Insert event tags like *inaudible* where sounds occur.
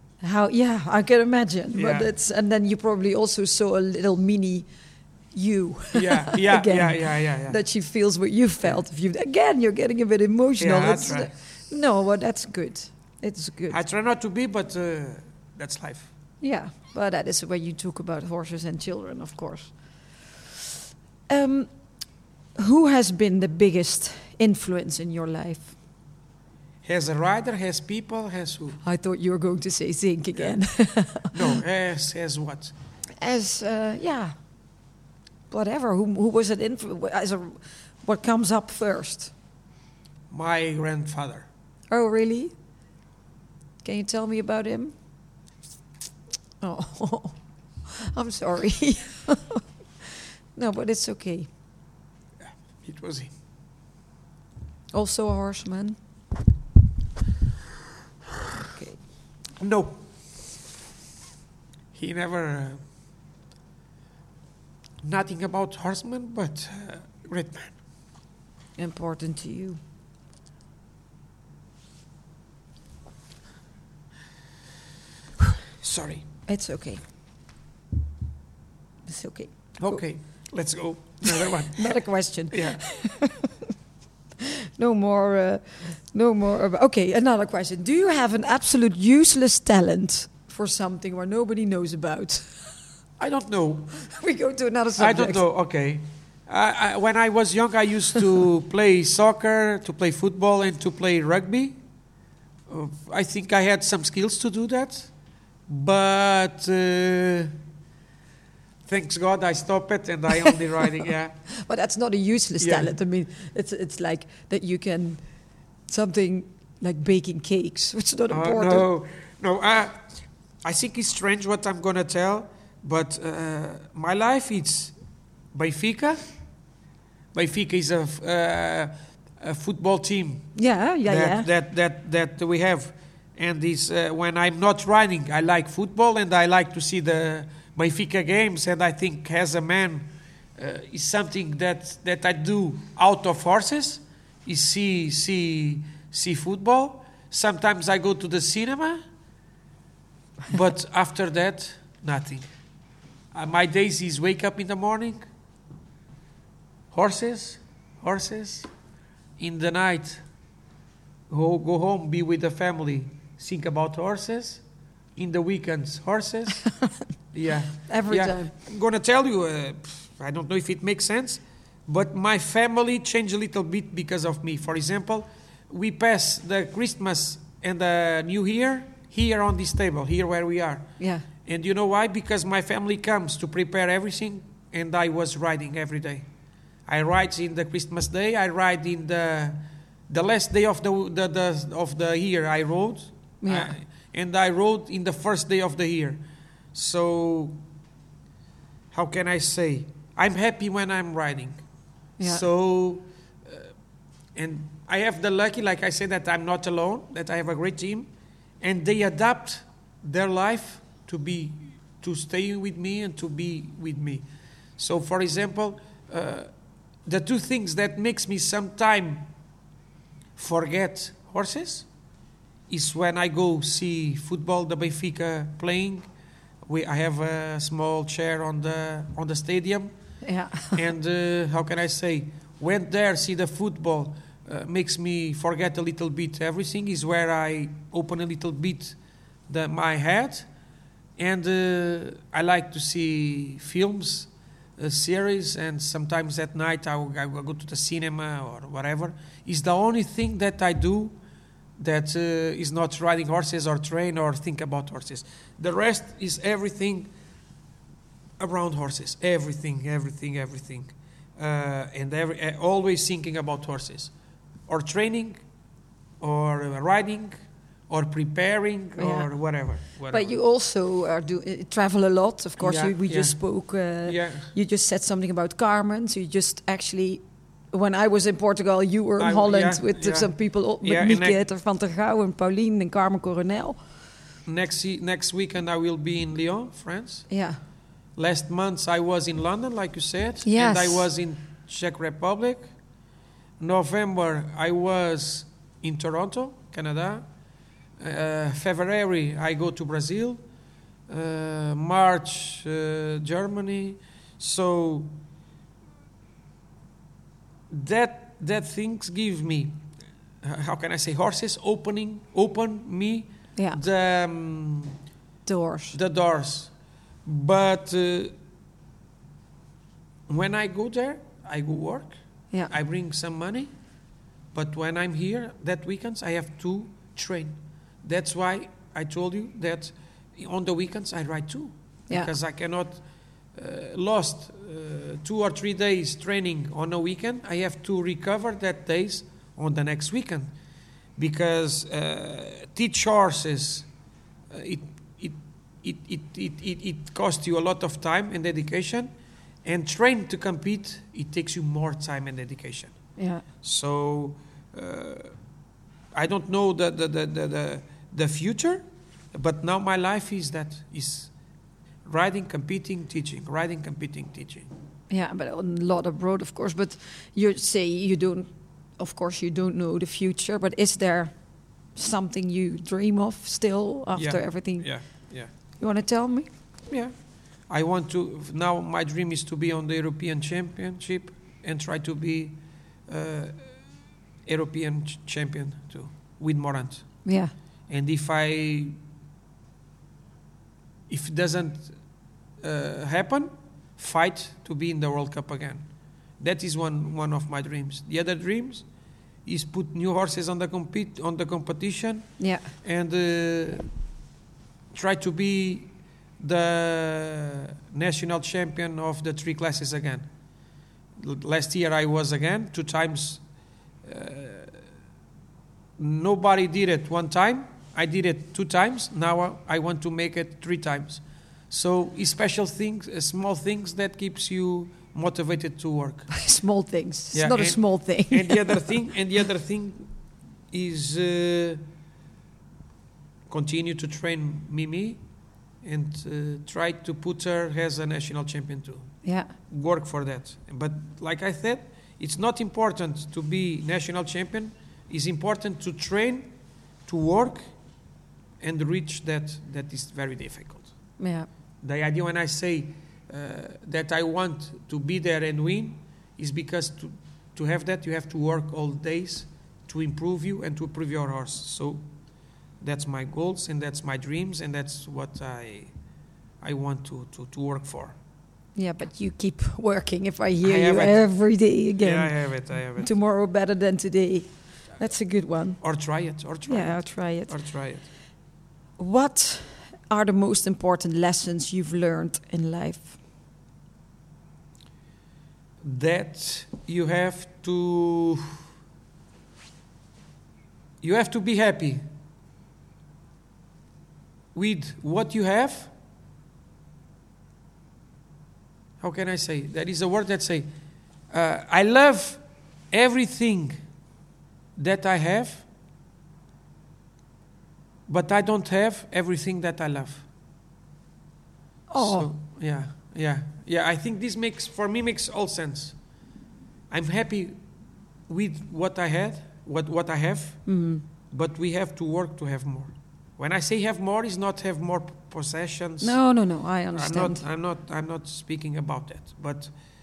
uh, how. Yeah, I can imagine. Yeah. But it's and then you probably also saw a little mini you Yeah, *laughs* yeah, Again. yeah, yeah, yeah, yeah. that she feels what you felt. If you again, you're getting a bit emotional. Yeah, that's right. no, well, that's good. It's good. I try not to be, but uh, that's life. yeah, but that is where you talk about horses and children, of course. Um, who has been the biggest influence in your life? Has a rider, has people, has who? I thought you were going to say Zink again. *laughs* No, has, has what? as uh, yeah, whatever. Who, who was it? in as a, what comes up first? My grandfather. Oh, really? Can you tell me about him? Oh, *laughs* I'm sorry. *laughs* no, but it's okay. It was him. Also a horseman. Okay. No. He never. Uh, nothing about horsemen, but uh, great man. Important to you. *sighs* Sorry. It's okay. It's okay. Okay, go. let's go. *laughs* Another one. Another question. *laughs* Yeah. *laughs* no more. Uh, no more. Okay, another question. Do you have an absolute useless talent for something where nobody knows about? I don't know. *laughs* we go to another subject. I don't know. Okay. I, I, when I was young, I used to *laughs* play soccer, to play football, and to play rugby. Uh, I think I had some skills to do that, but uh, thanks God I stopped it and I only riding. Yeah. *laughs* But that's not a useless Yeah. talent. I mean, it's it's like that you can something like baking cakes, which is not Uh, important. no, no. I, I think it's strange what I'm gonna tell, but uh, my life is Benfica. Benfica is a, uh, a football team Yeah, yeah, that, yeah. that that that we have, and is uh, when I'm not running, I like football and I like to see the Benfica games, and I think as a man, uh, is something that that I do out of horses, is see see see football. Sometimes I go to the cinema, but after that, nothing. Uh, my days is wake up in the morning, horses, horses, in the night, go, go home, be with the family, think about horses. In the weekends, horses. *laughs* yeah. Every yeah. time. I'm going to tell you, uh, I don't know if it makes sense, but my family changed a little bit because of me. For example, we pass the Christmas and the New Year here on this table, here where we are. Yeah. And you know why? Because my family comes to prepare everything, and I was riding every day. I ride in the Christmas day. I ride in the the last day of the the, the of the year. I rode, Yeah. I- and I rode in the first day of the year. So, how can I say? I'm happy when I'm riding. Yeah. So, uh, and I have the lucky, like I said, that I'm not alone. That I have a great team, and they adapt their life to be to stay with me and to be with me. So, for example, uh, the two things that makes me sometime forget horses is when I go see football, the Benfica playing. We, I have a small chair on the on the stadium, Yeah. *laughs* and uh, how can I say, went there see the football uh, makes me forget a little bit everything. Is where I open a little bit the, my head, and uh, I like to see films, uh, series, and sometimes at night I will, I will go to the cinema or whatever. Is the only thing that I do that uh, is not riding horses or train or think about horses. The rest is everything around horses. Everything, everything, everything, uh, and every, uh, always thinking about horses, or training, or riding, or preparing, Yeah. or whatever. whatever. But you also are do uh, travel a lot. Of course, Yeah, you, we yeah. just spoke. Uh, yeah, You just said something about Carmen. So you just actually, when I was in Portugal, you were in I- Holland with some people, with Yeah, and Mieke I- ter van der Gouw and Pauline and Carmen Coronel. next next weekend I will be in Lyon, France. Yeah. Last month I was in London, like you said, Yes. and I was in Czech Republic. November I was in Toronto, Canada. Uh, February I go to Brazil. Uh, March uh, Germany. So that that things give me, how can I say, horses opening open me Yeah. the. Um, Doors. the doors. But uh, when I go there, I go work. Yeah. I bring some money. But when I'm here, that weekends, I have to train. That's why I told you that on the weekends I ride too. Yeah. Because I cannot uh, lost uh, two or three days training on a weekend. I have to recover that days on the next weekend. Because uh, teach horses, uh, it, it, it, it, it, it, it costs you a lot of time and dedication. And train to compete, it takes you more time and dedication. Yeah. So uh, I don't know the, the, the, the, the, the future, but now my life is that is riding, competing, teaching, riding, competing, teaching. Yeah, but a lot abroad, of course. But you say you don't, of course, you don't know the future. But is there something you dream of still after Yeah, everything? Yeah, yeah. You want to tell me? Yeah. I want to, now my dream is to be on the European Championship and try to be uh, European ch- champion too, with Morant. Yeah. And if I, if it doesn't uh, happen, fight to be in the World Cup again. That is one, one of my dreams. The other dreams is put new horses on the compete on the competition Yeah. and uh, try to be the national champion of the three classes again. L- Last year I was again two times. Uh, nobody did it one time. I did it two times. Now I want to make it three times. So special things, uh, small things that keeps you motivated to work. *laughs* small things. It's Yeah, not a small thing. and the other thing, *laughs* and the other thing is uh, continue to train Mimi and uh, try to put her as a national champion too. yeah. Work for that. But like I said, it's not important to be national champion. It's important to train, to work, and reach that. That is very difficult. Yeah. The idea when I say uh, that I want to be there and win is because to, to have that you have to work all days to improve you and to improve your horse. So that's my goals and that's my dreams and that's what I I want to, to, to work for. Yeah, but you keep *laughs* working if I hear I you it. every day again. Yeah, I have it. I have it. Tomorrow better than today. That's a good one. Or try it. Or try Yeah, it. try it. Or try it. What are the most important lessons you've learned in life? that you have to you have to be happy with what you have how can i say there is a word that say uh, i love everything that i have but i don't have everything that i love Oh, so, yeah, yeah, yeah. I think this makes, for me, makes all sense. I'm happy with what I had, what what I have, mm, but we have to work to have more. When I say have more, is not have more possessions. no, no, no. I I'm understand. not. I'm not. I'm not speaking about that. But